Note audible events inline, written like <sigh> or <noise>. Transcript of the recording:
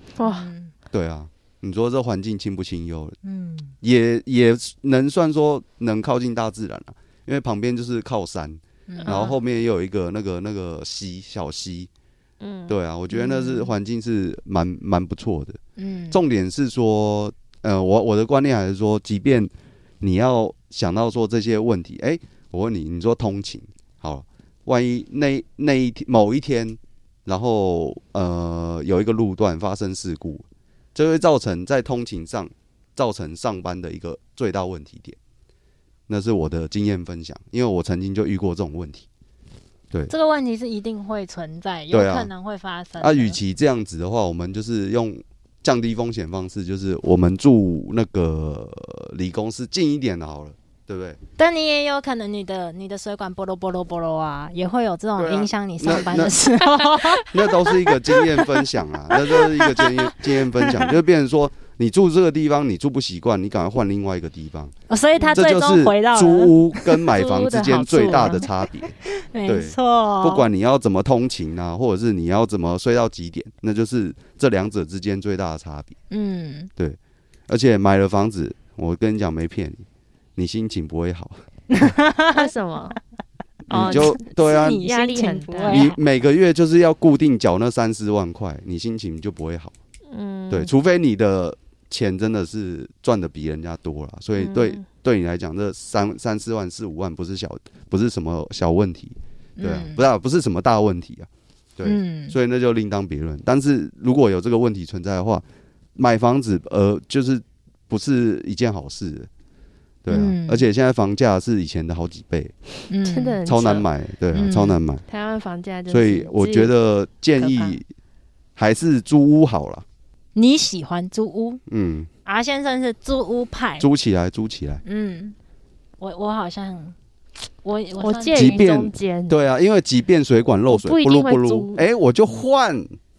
哇，嗯对啊，你说这环境清不清幽？嗯也也能算说能靠近大自然了、因为旁边就是靠山，嗯然后后面也有一个那个那个溪小溪。嗯， <laughs> 对啊，我觉得那是嗯环境是蛮蛮不错的。嗯重点是说，呃，我我的观念还是说，即便你要想到说这些问题，哎、我问你，你说通勤好了，万一那那一天某一天，然后呃有一个路段发生事故，这会造成在通勤上造成上班的一个最大问题点。那是我的经验分享，因为我曾经就遇过这种问题。这个问题是一定会存在，有对啊可能会发生的。啊，与其这样子的话，我们就是用降低风险方式，就是我们住那个呃离公司近一点的好了，对 <laughs> 不对？但你也有可能你的你的水管波罗波罗波罗啊，也会有对这种啊影响你那上班那的时候。 <laughs> 那都是一个经验分享 <laughs> 啊，那都是一个经验经验分享，就变成说你住这个地方你住不习惯，你赶快换另外一个地方，哦所以他这最就终是回到了租屋跟买房租屋的之间好 <laughs> 处最大的啊差别。没对错，不管你要怎么通勤啊，或者是你要怎么睡到几点，那就是这两者之间最大的差别。嗯，而且买了房子，我跟你讲没骗你，你心情不会好，为什么？哦你就对啊是，你压力心情很不大会你好每个月就是要固定缴那三四万块，你心情就不会好。嗯，对，除非你的钱真的是赚的比人家多了，所以对、嗯对你来讲，这三三四万四五万不是小不是什么小问题，对啊，嗯不是、啊、不是什么大问题啊，对，嗯所以那就另当别论。但是如果有这个问题存在的话，买房子呃就是不是一件好事，对啊，嗯而且现在房价是以前的好几倍，嗯真的很超难扯。买，对啊，嗯超难买。台湾房价就是，所以我觉得建可怕议还是租屋好了，你喜欢租屋嗯， ，R 先生是租屋派，哎租起来，租起来。嗯，我我好像我我算介即于便中间，对啊，因为即便水管漏水，嗯我不一不定噜会不租噜，哎、我就换，